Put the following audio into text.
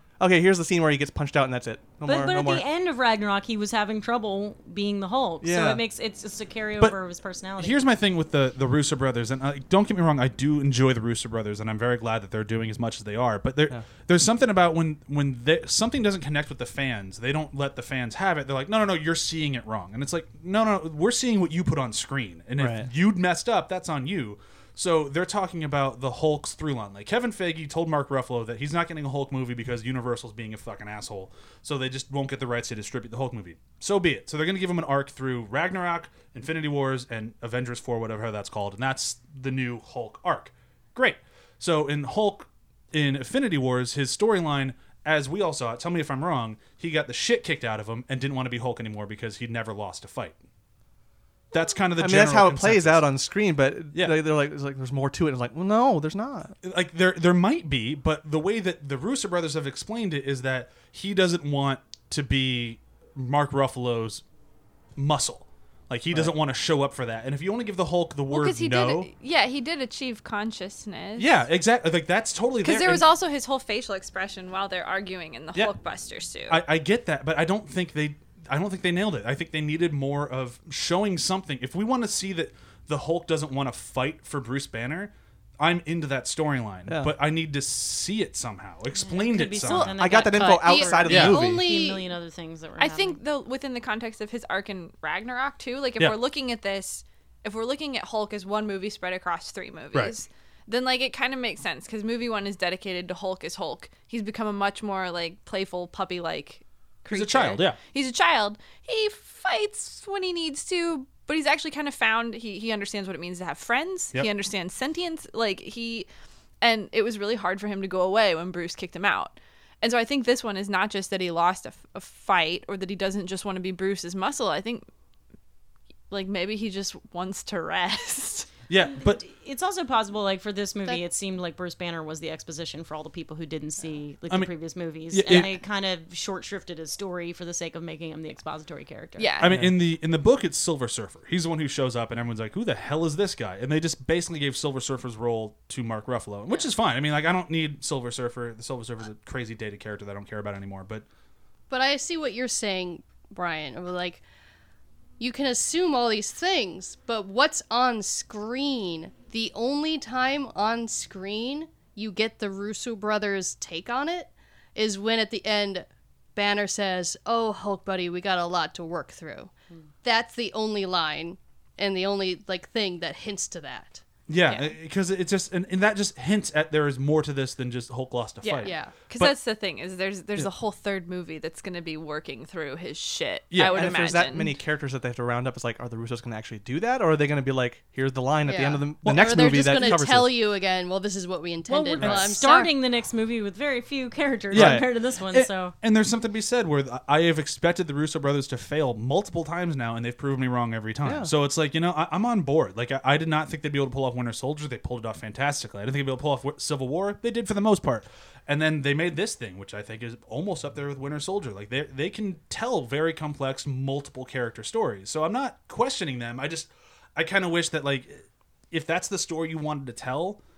okay, here's the scene where he gets punched out, and that's it. No But, more, but no at more. the end of Ragnarok, he was having trouble being the Hulk. So Yeah. it makes it's just a carryover But of his personality. Here's my thing with the the Russo brothers, and uh, don't get me wrong, I do enjoy the Russo brothers, and I'm very glad that they're doing as much as they are. But there, there's something about when when they, something doesn't connect with the fans, they don't let the fans have it. They're like, no, no, no, you're seeing it wrong, and it's like, no, no, no, we're seeing what you put on screen, and Right. if you'd messed up, that's on you. So they're talking about the Hulk's through line. Like Kevin Feige told Mark Ruffalo that he's not getting a Hulk movie because Universal's being a fucking asshole. So they just won't get the rights to distribute the Hulk movie. So be it. So they're going to give him an arc through Ragnarok, Infinity Wars, and Avengers 4, whatever that's called. And that's the new Hulk arc. Great. So in Hulk in Infinity Wars, his storyline, as we all saw it, tell me if I'm wrong, he got the shit kicked out of him and didn't want to be Hulk anymore because he'd never lost a fight. That's kind of the I mean, that's general how it plays consensus. out on screen, but Yeah. they, they're like, it's like, there's more to it. It's like, well, no, there's not. like there there might be, but the way that the Russo brothers have explained it is that he doesn't want to be Mark Ruffalo's muscle. Like he doesn't want to show up for that. And if you only give the Hulk the word because he no, did. Yeah, he did achieve consciousness. yeah, exactly. Like that's totally Because there. there was And also his whole facial expression while they're arguing in the Yeah. Hulkbuster suit. I, I get that, but I don't think they I don't think they nailed it. I think they needed more of showing something. If we want to see that the Hulk doesn't want to fight for Bruce Banner, I'm into that storyline, Yeah. but I need to see it somehow. Explained Could it, be somehow. something I got that got info cut. outside of the Yeah. movie. a Only million other things that were. I happening. think though within the context of his arc in Ragnarok too, like if Yeah. we're looking at this, if we're looking at Hulk as one movie spread across three movies, then like it kind of makes sense because movie one is dedicated to Hulk as Hulk. He's become a much more like playful puppy like. He's a child, yeah. He's a child. He fights when he needs to, but he's actually kind of found he he understands what it means to have friends. Yep. He understands sentience. Like he and it was really hard for him to go away when Bruce kicked him out. And so I think this one is not just that he lost a, f- a fight or that he doesn't just want to be Bruce's muscle. I think like maybe he just wants to rest. Yeah, but it's also possible like for this movie it seemed like bruce banner was the exposition for all the people who didn't see like the mean, previous movies yeah, and yeah. they kind of short shrifted his story for the sake of making him the expository character yeah. I mean, in the in the book, it's Silver Surfer. He's the one who shows up, and everyone's like, "Who the hell is this guy?" And they just basically gave Silver Surfer's role to Mark Ruffalo, which is fine. I mean, like, I don't need Silver Surfer. The Silver Surfer's a crazy dated character that I don't care about anymore. But But I see what you're saying, Brian. Of like, you can assume all these things, but what's on screen? The only time on screen you get the Russo brothers' take on it is when at the end Banner says, "Oh, Hulk buddy, we got a lot to work through." Hmm. That's the only line and the only like thing that hints to that. yeah, because it's just and, and that just hints at there is more to this than just Hulk lost a fight. Yeah. Because But- that's the thing is there's there's a whole third movie that's going to be working through his shit. Yeah, I would and if imagine. there's that many characters that they have to round up, it's like, are the Russos going to actually do that, or are they going to be like, here's the line at the Yeah. end of the, the Well, next or they're movie just that gonna covers tell it? you again. Well, this is what we well, intended. we're Well, I'm sorry. starting the next movie with very few characters Yeah. compared to this one And, so and there's something to be said where th- I have expected the Russo brothers to fail multiple times now, and they've proven me wrong every time. So it's like you know I, I'm on board. Like I, I did not think they'd be able to pull off Winter Soldier. They pulled it off fantastically. I don't think they'll pull off Wi- Civil War. They did for the most part. And then they made this thing, which I think is almost up there with Winter Soldier. Like they they can tell very complex, multiple character stories. So I'm not questioning them. I just I kind of wish that like if that's the story you wanted to tell,